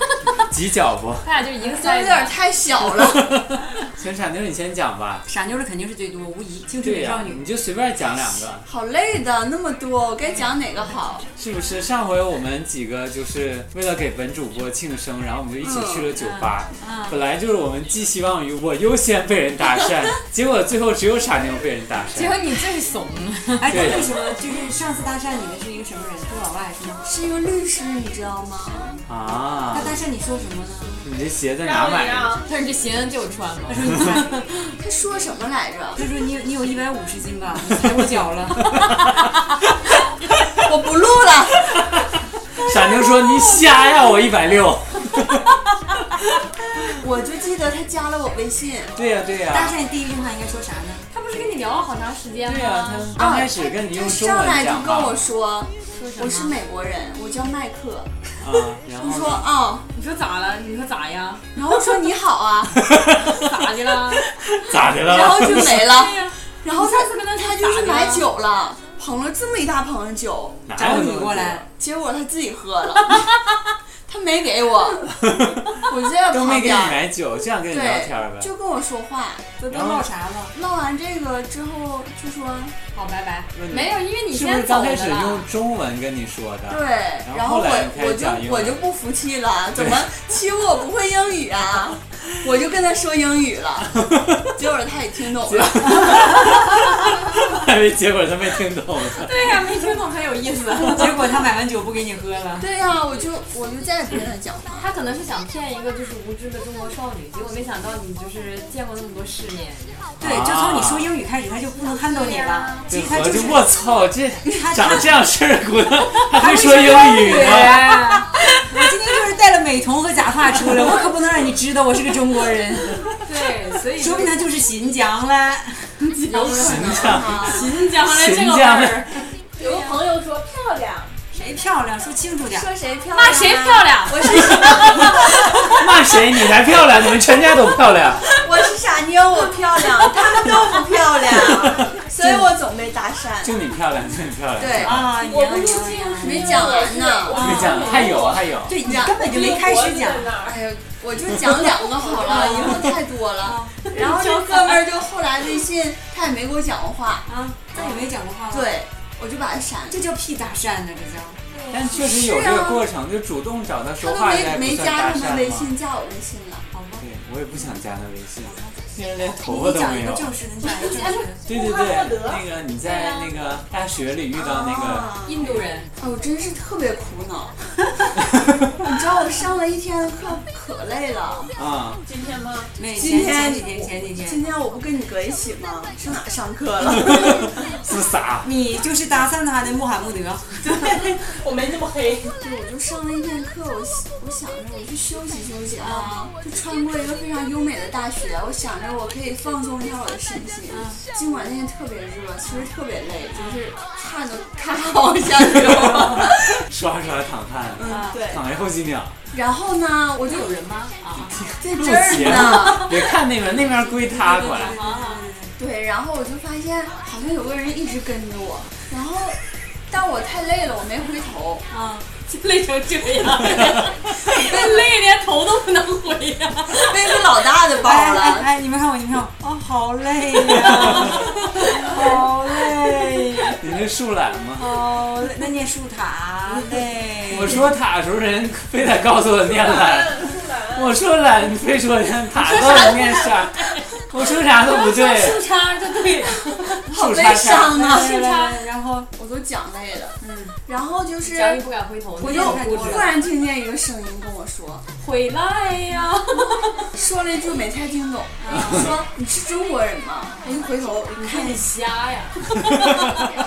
挤脚 不？他俩就一个这赛有点太 小了。行，傻妞你先讲吧。傻妞的肯定是最多，无疑，青春对美呀、少女你。就随便讲两个，好累的，那么多，我该讲哪个好？是不是？上回我们几个就是为了给本主播庆生，然后我们就一起去了酒吧。嗯本来就是我们寄希望于我优先被人搭讪，结果最后只有傻妞被人搭结讪。果你最怂，哎，他对为什么就是上次搭讪你的是一个什么人？是老外是吗？是一个律师，你知道吗？啊他，搭讪你说什么呢？你这鞋在哪让买你的？让但是这鞋能借我穿吗？他说什么来着？他说你有你有一百五十斤 吧，你踩我脚了。我不录了。傻妞说：“你瞎呀，我一百六。我就记得他加了我微信，”对呀、对呀、搭讪你第一句话应该说啥呢？他不是跟你聊了好长时间对呀、吗？他刚开始跟你用啊他中上来文就讲跟嘛我，说说什：“么我是美国人，我叫麦克。啊，然”我后说：“啊。你说咋了？你说咋呀？”然后我说：“你好啊。 咋的了？咋的”然后了？就没了啊对。呀，然后上次他跟他他就是买酒了，捧了这么一大捧的酒， 哪找有那你么过多来，结果他自己喝了， 他没给我， 我就在都没旁给你边。买酒，这样跟你聊天儿对，呗。就跟我说话。都都然后唠啥了？闹完这个之后就说啊好，拜拜问。你没有，因为你是不是先走刚开的始了。用中文跟你说的？对，然然后后后来我你开我始讲英就文我就不服 气了，怎么欺负我不会英语啊？我就跟他说英语了，结果他也听懂了。还没 结果他没听懂 呢。对呀，没听懂很有意思。 结果他买完酒不给你喝了。对呀、我就我就再也不跟他讲话。他可能是想骗一个就是无知的中国少女，结果没想到你就是见过那么多世面。对，就从你说英语开始，他就不能撼动你了。其对，实他我就就是我操，这他长他这样式儿骨头还会说英语呢？ 哎我今天就是戴了美瞳和假发出来，我可不能让你知道我是个中国人，对，所以说不定他就是新疆了。有形象 新疆的这形个味象儿。有个朋友说漂亮，谁漂亮？说清楚点。说谁漂亮、啊骂谁漂？亮？我 是骂谁你才漂亮？你们全家都漂亮。我是傻妞，我漂亮，他们都不漂亮，所以我总被搭讪。就你漂亮，就你漂亮。对，啊，我呀不入呀境呀没讲完呢没讲，还有啊还有，对你根本就没开始讲。哎呀，我就讲两个好 了，一共太多了。然后这哥们儿就后来微信他也没给我讲过话，啊，再也没讲过话了。，对我就把他删了。这叫屁搭讪呢，这叫。但确实有这个过程，就主动找他他说都话，应该没不没算加搭他讪们微吗？信，加我微信了。好吧。对，我也不想加他微信，现在连头发你都讲没一个有。正式的，你哎讲一个正式的。对对对，那个你在那个大学里遇到那个啊印度人，哎，我真是特别苦恼，你知道我上了一天的课，可累了。 啊，今天吗？没今天前几天前几天，今天我不跟你搁一起吗？上哪上课 了？自傻。你就是搭讪他的穆罕默 德。我没那么黑。就我就上了一天课，我我想着我去休息休息啊，就穿过一个非常优美的大学，我想着我可以放松一下我的身心。尽管那天特别热，其实特别累，就是汗都咔咔往下流。刷刷躺汗，嗯， 对。躺下后几秒。然后呢，我就有人吗？啊，在录这节儿呢。目， 别看那边，那边归他管。啊对，然后我就发现好像有个人一直跟着我，然后但我太累了，我没回头。啊，累成这样，累连头都不能回呀、背着老大的包哎哎了，哎，你们看我，你们看我，哦，好累 呀，好累， 你那树懒吗？好累，哦那念书塔累。我说塔的时候，人非得告诉我念 懒。我说懒，你非说念塔，到底念 啥？我说啥都不对，树杈就对了，好树悲杈下。伤啊！来来来来然后我都讲累了，嗯，然后就是佳玉不敢回头，我就就了突然听见一个声音跟我说，回来呀、说了一句没太听懂，说你是中国人吗？我一回头一看你瞎呀，